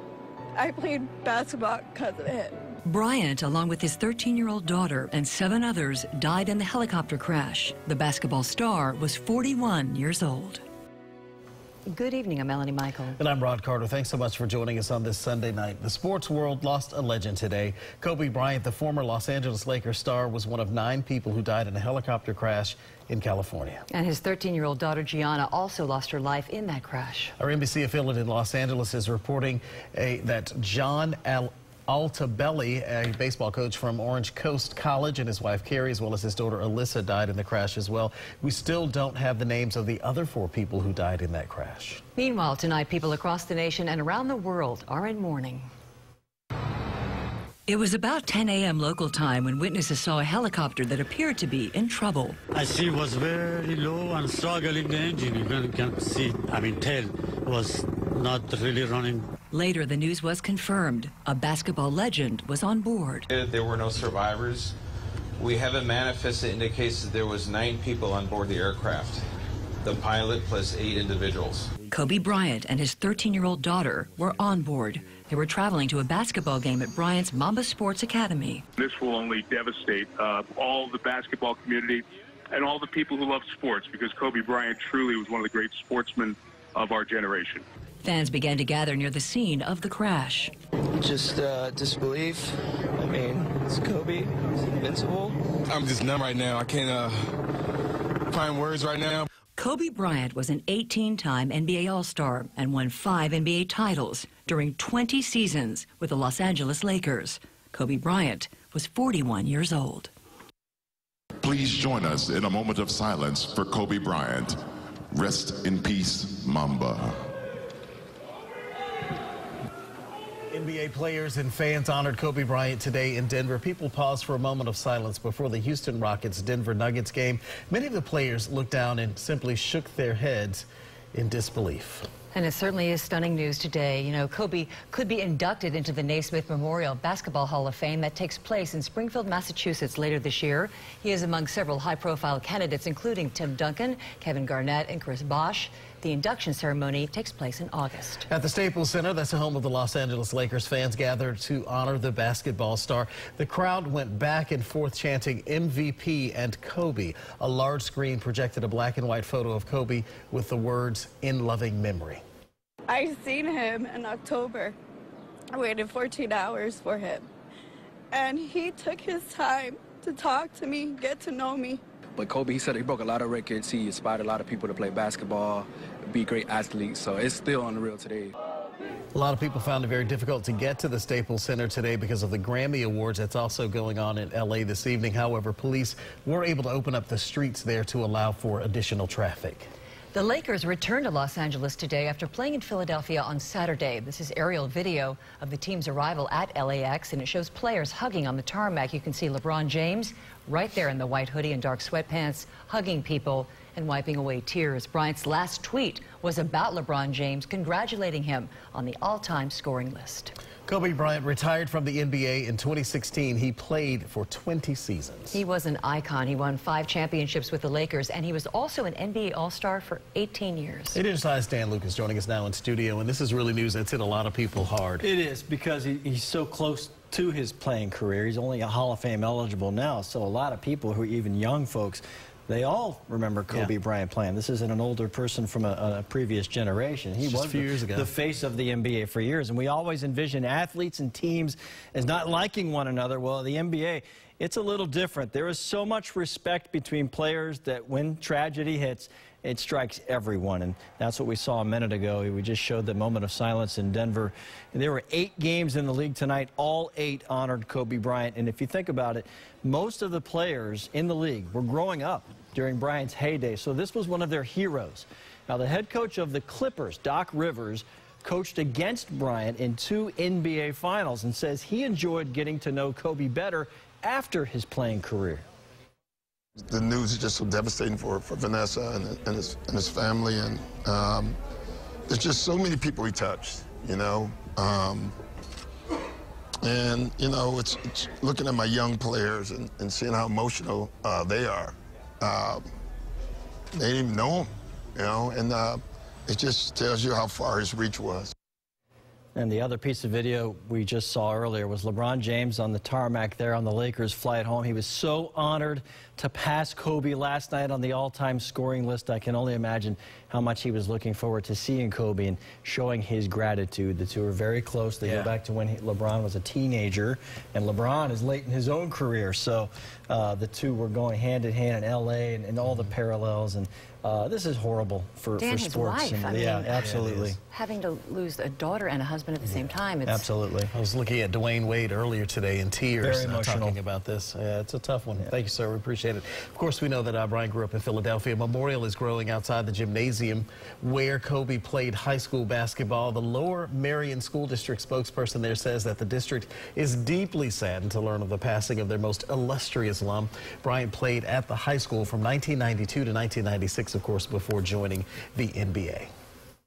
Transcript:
I played basketball because of him. Bryant, along with his 13 year old daughter and seven others, died in the helicopter crash. The basketball star was 41 years old. Good evening. I'm Melanie Michael. And I'm Rod Carter. Thanks so much for joining us on this Sunday night. The sports world lost a legend today. Kobe Bryant, the former Los Angeles Lakers star, was one of nine people who died in a helicopter crash in California. And his 13 year old daughter Gianna also lost her life in that crash. Our NBC affiliate in Los Angeles is reporting a, that John L. Altobelli, a baseball coach from Orange Coast College, and his wife Keri, as well as his daughter Alyssa, died in the crash as well. We still don't have the names of the other four people who died in that crash. Meanwhile, tonight, people across the nation and around the world are in mourning. It was about 10 a.m. local time when witnesses saw a helicopter that appeared to be in trouble. I see it was very low and struggling the engine. You can, can see, I mean, tail was not really running Later, the news was confirmed. A basketball legend was on board. There were no survivors. We have a manifest that indicates that there was nine people on board the aircraft. The pilot plus eight individuals. Kobe Bryant and his 13-year-old daughter were on board. They were traveling to a basketball game at Bryant's Mamba Sports Academy. This will only devastate uh, all the basketball community and all the people who love sports because Kobe Bryant truly was one of the great sportsmen of our generation. Fans began to gather near the scene of the crash. Just uh, disbelief. I mean, it's Kobe. He's invincible. I'm just numb right now. I can't uh, find words right now. Kobe Bryant was an 18-time NBA All-Star and won five NBA titles during 20 seasons with the Los Angeles Lakers. Kobe Bryant was 41 years old. Please join us in a moment of silence for Kobe Bryant. Rest in peace, Mamba. NBA players and fans honored Kobe Bryant today in Denver. People paused for a moment of silence before the Houston Rockets Denver Nuggets game. Many of the players looked down and simply shook their heads in disbelief. And it certainly is stunning news today. You know, Kobe could be inducted into the Naismith Memorial Basketball Hall of Fame that takes place in Springfield, Massachusetts later this year. He is among several high-profile candidates, including Tim Duncan, Kevin Garnett, and Chris Bosh. The induction ceremony takes place in August. At the Staples Center, that's the home of the Los Angeles Lakers, fans gathered to honor the basketball star. The crowd went back and forth chanting MVP and Kobe. A large screen projected a black and white photo of Kobe with the words, in loving memory. I seen him in October. I waited 14 hours for him. And he took his time to talk to me, get to know me. But Kobe, he said he broke a lot of records. He inspired a lot of people to play basketball, be great athletes. So it's still on the today. A lot of people found it very difficult to get to the Staples Center today because of the Grammy Awards that's also going on in L.A. this evening. However, police were able to open up the streets there to allow for additional traffic. The Lakers returned to Los Angeles today after playing in Philadelphia on Saturday. This is aerial video of the team's arrival at LAX, and it shows players hugging on the tarmac. You can see LeBron James right there in the white hoodie and dark sweatpants, hugging people and wiping away tears. Bryant's last tweet was about LeBron James, congratulating him on the all-time scoring list. Kobe Bryant retired from the NBA in 2016. He played for 20 seasons. He was an icon. He won five championships with the Lakers, and he was also an NBA All-Star for 18 years. It is Size Dan Lucas joining us now in studio, and this is really news that's hit a lot of people hard. It is because he, he's so close to his playing career. He's only a Hall of Fame eligible now, so a lot of people who are even young folks they all remember Kobe yeah. Bryant playing. This isn't an older person from a, a previous generation. He was the, the, face of the NBA for years. And we always envision athletes and teams as not liking one another. Well, the NBA, it's a little different. There is so much respect between players that when tragedy hits, it strikes everyone. And that's what we saw a minute ago. We just showed the moment of silence in Denver. And there were eight games in the league tonight. All eight honored Kobe Bryant. And if you think about it, most of the players in the league were growing up during Bryant's heyday. So this was one of their heroes. Now, the head coach of the Clippers, Doc Rivers, coached against Bryant in two NBA finals and says he enjoyed getting to know Kobe better after his playing career. The news is just so devastating for, for Vanessa and, and, his, and his family. And um, there's just so many people he touched, you know. Um, and, you know, it's, it's, looking at my young players and, and seeing how emotional uh, they are uh, they didn't even know him, you know, and uh, it just tells you how far his reach was. And the other piece of video we just saw earlier was LeBron James on the tarmac there on the Lakers flight home. He was so honored to pass Kobe last night on the all-time scoring list. I can only imagine how much he was looking forward to seeing Kobe and showing his gratitude. The two are very close. They Yeah. go back to when he, LeBron was a teenager, and LeBron is late in his own career. So uh, the two were going hand in hand in L.A. and, and all the parallels. And uh, this is horrible for, Dan, for his sports. wife, and, I yeah, mean- absolutely. Having to lose a daughter and a husband at the same time. It's, Absolutely. I was looking at Dwyane Wade earlier today in tears Very uh, emotional. talking about this. Yeah, it's a tough one. Thank you, sir. We appreciate it. Of course, we know that uh, Bryant grew up in Philadelphia. Memorial is growing outside the gymnasium where Kobe played high school basketball. The Lower Merion School District spokesperson there says that the district is deeply saddened to learn of the passing of their most illustrious alum. Bryant played at the high school from 1992 to 1996, of course, before joining the NBA.